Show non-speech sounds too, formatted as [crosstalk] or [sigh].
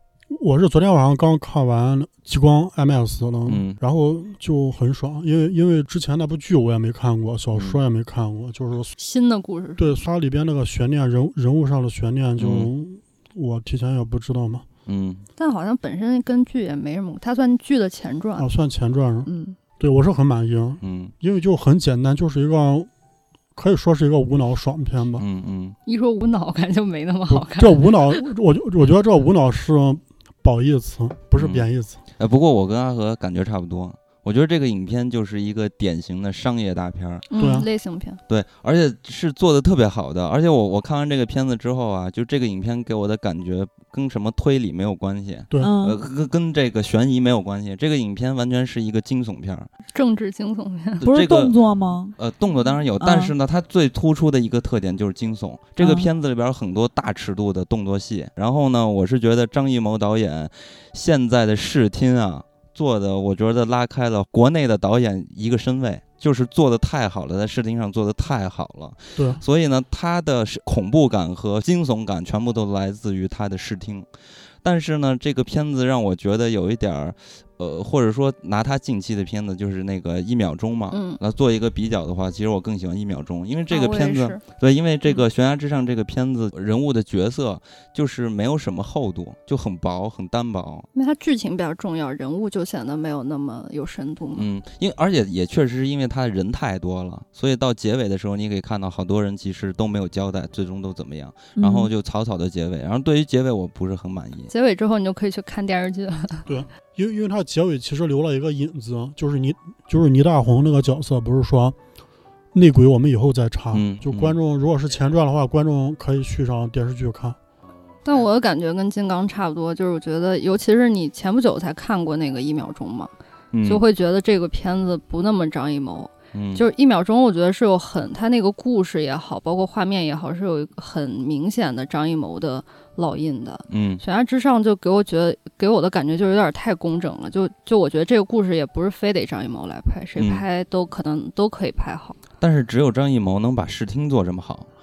我是昨天晚上刚看完《极光 IMAX》了，嗯然后就很爽，因为因为之前那部剧我也没看过，小嗯说也没看过，就是新的故事，对它里边那个悬念人物人物上的悬念就，嗯我提前也不知道嘛，嗯，但好像本身跟剧也没什么，它算剧的前传啊，，算前传上，嗯，对我是很满意，啊嗯因为就很简单，就是一个可以说是一个无脑爽片吧。嗯嗯一说无脑，感觉就没那么好看，这无脑，我就我觉得这无脑是褒义词，不是嗯贬义词。呃哎，不过我跟阿和感觉差不多。我觉得这个影片就是一个典型的商业大片儿，对啊嗯，类型片，对，而且是做的特别好的。而且我我看完这个片子之后啊，就这个影片给我的感觉跟什么推理没有关系，对呃，嗯，跟跟这个悬疑没有关系，这个影片完全是一个惊悚片儿。政治惊悚片，嗯不是呃这个动作吗？呃，动作当然有，嗯但是呢，它最突出的一个特点就是惊悚。这个嗯片子里边有很多大尺度的动作戏，然后呢，我是觉得张艺谋导演现在的视听啊做的，我觉得拉开了国内的导演一个身位，就是做的太好了，在视听上做的太好了。对啊，所以呢，它的是恐怖感和惊悚感全部都来自于它的视听。但是呢，这个片子让我觉得有一点儿，呃，或者说拿它近期的片子，就是那个《一秒钟》嘛，嗯，来做一个比较的话，其实我更喜欢《一秒钟》，因为这啊个我也片子，是对，因为这个《悬崖之上》这个片子人物的角色就是没有什么厚度，就很薄，很单薄。因为它剧情比较重要，人物就显得没有那么有深度嘛。嗯，因为而且也确实是因为他人太多了，所以到结尾的时候，你可以看到好多人其实都没有交代最终都怎么样。然后嗯就草草的结尾。然后对于结尾我不是很满意，结尾之后你就可以去看电视剧了。 [laughs] 因为因为它结尾其实留了一个引子，就是倪就是倪大红那个角色，不是说内鬼我们以后再查，嗯就嗯观众如果是前传的话，观众可以去上电视剧看。但我的感觉跟金刚差不多，就是我觉得，尤其是你前不久才看过那个《一秒钟》嘛，就会觉得这个片子不那么张艺谋。嗯就是《一秒钟》，我觉得是有很他那个故事也好，包括画面也好，是有一个很明显的张艺谋的烙印的。嗯悬崖之上就给我觉得给我的感觉就有点太工整了，就就我觉得这个故事也不是非得张艺谋来拍，谁嗯拍都可能都可以拍好。但是只有张艺谋能把视听做这么好，